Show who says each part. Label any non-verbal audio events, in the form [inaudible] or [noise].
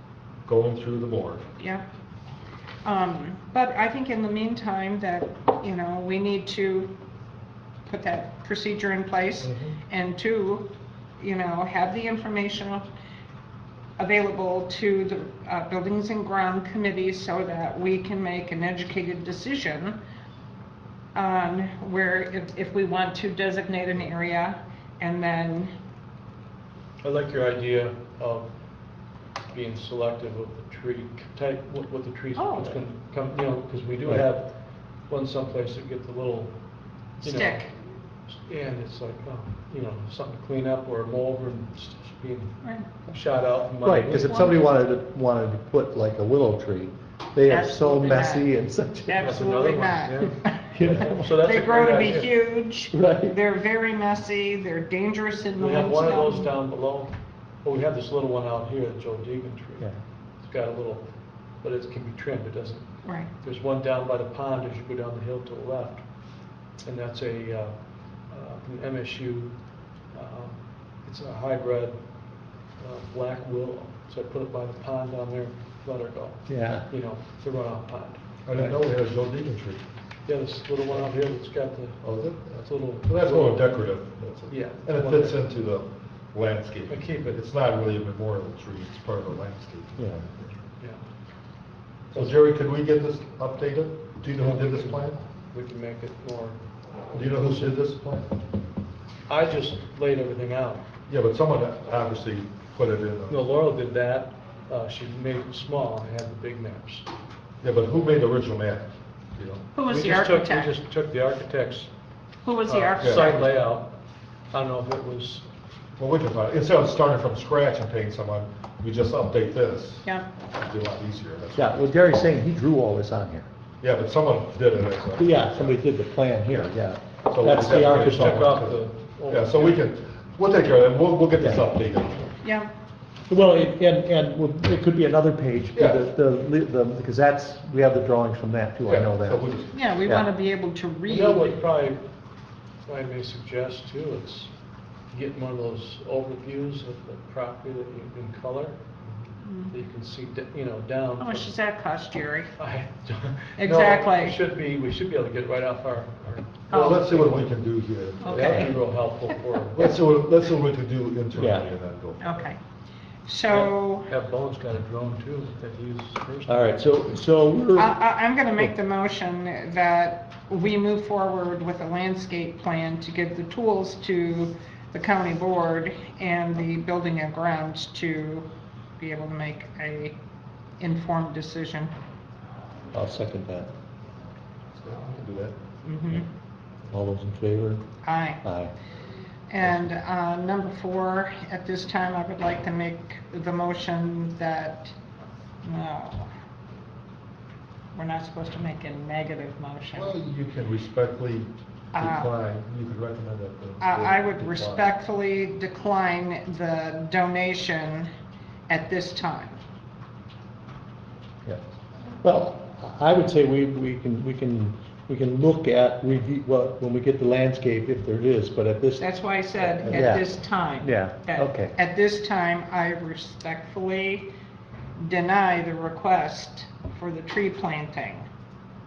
Speaker 1: going through the board.
Speaker 2: yep. Um, but I think in the meantime that, you know, we need to put that procedure in place.
Speaker 1: Mhm.
Speaker 2: And two, you know, have the information available to the uh, Buildings and Ground Committee so that we can make an educated decision on where, if, if we want to designate an area and then,
Speaker 3: I like your idea of being selective of the tree type, what, what the trees,
Speaker 2: Oh.
Speaker 3: that's gonna come, you know, because we do have one someplace that get the little, you know.
Speaker 2: Stick.
Speaker 3: And it's like, oh, you know, something to clean up or mow over and it's just being
Speaker 2: right,
Speaker 3: shot out. from
Speaker 4: Right,
Speaker 3: underneath.
Speaker 4: because if somebody wanted to, wanted to put like a willow tree, they are so
Speaker 2: Absolutely not.
Speaker 4: messy
Speaker 2: [laughs]
Speaker 4: and such.
Speaker 3: That's
Speaker 2: absolutely
Speaker 3: another
Speaker 2: not.
Speaker 3: one,
Speaker 2: [laughs]
Speaker 4: you know.
Speaker 3: So that's
Speaker 2: They
Speaker 3: a
Speaker 2: grow
Speaker 3: great
Speaker 2: to be
Speaker 3: idea.
Speaker 2: huge.
Speaker 3: [laughs]
Speaker 4: Right.
Speaker 2: They're very messy. They're dangerous in the
Speaker 3: We have one of those
Speaker 2: windstorm.
Speaker 3: down below, well, we have this little one out here, the Joe Deegan
Speaker 4: Yeah.
Speaker 3: tree. It's got a little, but it can be trimmed, it doesn't
Speaker 2: Right.
Speaker 3: There's one down by the pond as you go down the hill to the left, and that's a, uh, uh, an MSU, um, it's a hybrid uh, black willow. So I put it by the pond down there, let her go,
Speaker 4: Yeah.
Speaker 3: you know, the runoff pond.
Speaker 1: I didn't know we had a Joe Deegan tree.
Speaker 3: Yeah, this little one out here that's got the,
Speaker 1: Oh, is it?
Speaker 3: that's a little.
Speaker 1: Well, that's a little decorative. that's it.
Speaker 3: Yeah.
Speaker 1: And it fits into the landscape.
Speaker 3: I keep it.
Speaker 1: It's not really a memorial tree, it's part of the landscape.
Speaker 4: Yeah.
Speaker 3: Yeah.
Speaker 1: So Jerry, could we get this updated? Do you know who did this plan?
Speaker 3: We can make it more,
Speaker 1: Do you know who did this plan?
Speaker 3: I just laid everything out.
Speaker 1: Yeah, but someone obviously put it in. uh, a-
Speaker 3: No, Laurel did that, uh, she made it small, I had the big maps.
Speaker 1: Yeah, but who made the original map? You know?
Speaker 2: Who was
Speaker 3: We
Speaker 2: the
Speaker 3: just took- We
Speaker 2: architect?
Speaker 3: just took the architect's
Speaker 2: Who was the
Speaker 3: uh,
Speaker 2: architect?
Speaker 3: Site layout, I don't know if it was,
Speaker 1: Well, we can find, instead of starting from scratch and paying someone, we just update this.
Speaker 2: Yeah,
Speaker 1: It'd be a lot easier. that's-
Speaker 4: Yeah, well, Gary's saying he drew all this on here.
Speaker 1: Yeah, but someone did it. as a-
Speaker 4: Yeah, somebody did the plan here, yeah.
Speaker 1: So
Speaker 4: That's
Speaker 1: we
Speaker 4: the
Speaker 1: definitely
Speaker 3: architect.
Speaker 4: architect.
Speaker 3: Check off the-
Speaker 1: Yeah, so we can, we'll take care of that, we'll, we'll get this
Speaker 4: Yeah.
Speaker 1: updated.
Speaker 2: yeah,
Speaker 4: Well, and, and- and would- it could be another page,
Speaker 1: Yeah.
Speaker 4: the, the- the, because that's, we have the drawings from that too, I know
Speaker 1: Yeah, so we'll
Speaker 4: that.
Speaker 1: just-
Speaker 2: yeah, we
Speaker 4: Yeah.
Speaker 2: want to be able to
Speaker 3: you
Speaker 2: read.
Speaker 3: know what probably, I may suggest too, is getting one of those overviews of the property that you can color,
Speaker 2: Mm-hmm.
Speaker 3: that you can see, d- you know, down.
Speaker 2: How much
Speaker 3: from-
Speaker 2: does that cost, Jerry?
Speaker 3: [laughs] I don't- no,
Speaker 2: Oh, Exactly.
Speaker 3: it Should be, we should be able to get it right off our,
Speaker 1: Well,
Speaker 2: Oh.
Speaker 1: let's see what we can do here.
Speaker 3: our,
Speaker 2: Okay.
Speaker 3: that'd be real helpful
Speaker 2: [laughs]
Speaker 3: for,
Speaker 1: Let's see what, let's see what we can do internally
Speaker 4: Yeah.
Speaker 1: and then go.
Speaker 2: Okay. So
Speaker 3: have Bones got a drone too, that he uses first.
Speaker 4: All right, so, so
Speaker 2: I,
Speaker 4: we're,
Speaker 2: I- I'm going to make the motion that we move forward with a landscape plan to give the tools to the county board and the building and grounds to be able to make a informed decision.
Speaker 4: I'll second that.
Speaker 2: Oh.
Speaker 1: So we can Do that.
Speaker 2: Mhm.
Speaker 4: All those in favor?
Speaker 2: Aye.
Speaker 4: Aye.
Speaker 2: And uh, number four, at this time, I would like to make the motion that, no, we're not supposed to make a negative
Speaker 1: Well,
Speaker 2: motion.
Speaker 1: you can respectfully
Speaker 2: Uh,
Speaker 1: decline, you could recommend that. the
Speaker 2: I I
Speaker 1: board
Speaker 2: would
Speaker 1: decline.
Speaker 2: respectfully decline the donation at this time.
Speaker 4: Yeah. Well, I would say we, we can, we can, we can look at, review, well, when we get the landscape, if there is, but at this,
Speaker 2: That's why I said
Speaker 4: Uh, Yeah.
Speaker 2: at this time.
Speaker 4: Yeah,
Speaker 2: That-
Speaker 4: okay.
Speaker 2: At this time, I respectfully deny the request for the tree planting